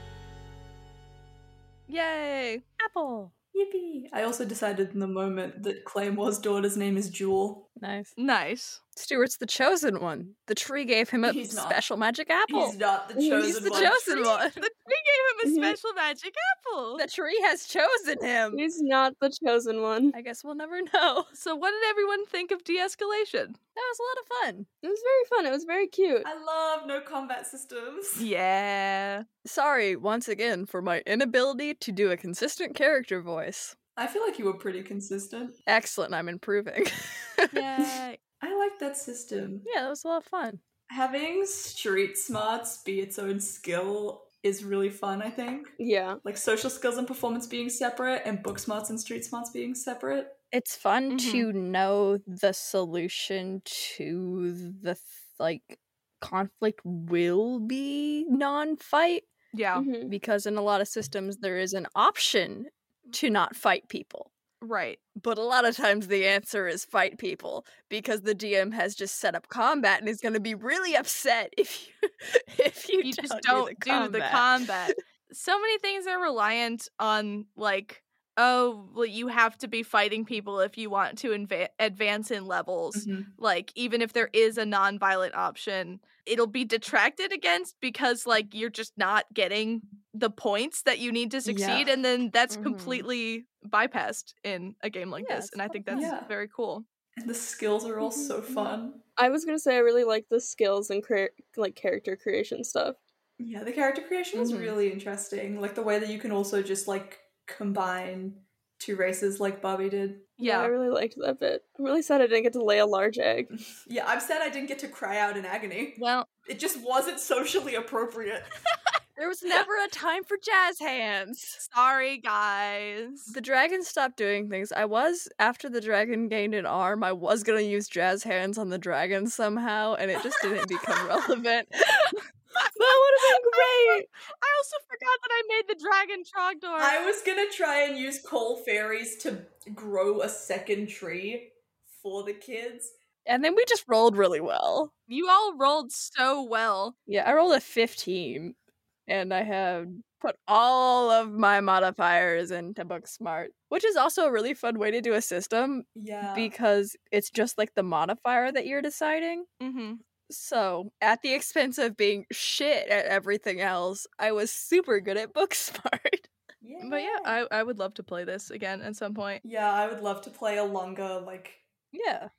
Yay! Apple. Yippee! I also decided in the moment that Claymore's daughter's name is Jewel. Nice. Nice. Stuart's the chosen one. The tree gave him a He's not. special magic apple. He's not the Oh. He's chosen the one. chosen one. The tree gave him a Mhm. special magic apple. The tree has chosen him. He's not the chosen one. I guess we'll never know. So, what did everyone think of de escalation? That was a lot of fun. It was very fun. It was very cute. I love no combat systems. Yeah. Sorry once again for my inability to do a consistent character voice. I feel like you were pretty consistent. Excellent, I'm improving. Yeah. I like that system. yeah, that was a lot of fun. Having street smarts be its own skill is really fun, I think. Yeah. Like social skills and performance being separate, and book smarts and street smarts being separate. It's fun Mhm. to know the solution to the th- like conflict will be non-fight yeah. Mhm. because in a lot of systems there is an option to not fight people. Right. But a lot of times the answer is fight people because the DM has just set up combat and is going to be really upset if you if you, you don't just don't do the, combat. so many things are reliant on like oh well you have to be fighting people if you want to inva- advance in levels like even if there is a non-violent option it'll be detracted against because like you're just not getting the points that you need to succeed and then that's Mhm. completely bypassed in a game like Yeah, this it's and i fun. think that's Yeah. very cool And the skills are all so Mm-hmm. fun. I was gonna say I really like the skills and crea- like character creation stuff. Yeah, the character creation is Mm-hmm. Mhm. really interesting. Like the way that you can also just like combine two races like Bobby did. I yeah really liked that bit. I'm really sad I didn't get to lay a large egg. Yeah, I'm sad I didn't get to cry out in agony. well It just wasn't socially appropriate. There was never a time for jazz hands. sorry guys The dragon stopped doing things. I was after the dragon gained an arm, I was going to use jazz hands on the dragon somehow and it just didn't become relevant. that would have been great. I also forgot that I made the dragon trogdor. I was gonna try and use coal fairies to grow a second tree for the kids. And then we just rolled really well. you all rolled so well. Yeah, I rolled a 15 and I have put all of my modifiers into book smart, which is also a really fun way to do a system Uh. Yeah. because it's just like the modifier that you're deciding. Mm-hmm. So, at the expense of being shit at everything else, I was super good at book smart. But yeah, I, I would love to play this again at some point. Yeah, I would love to play a longer like Yeah.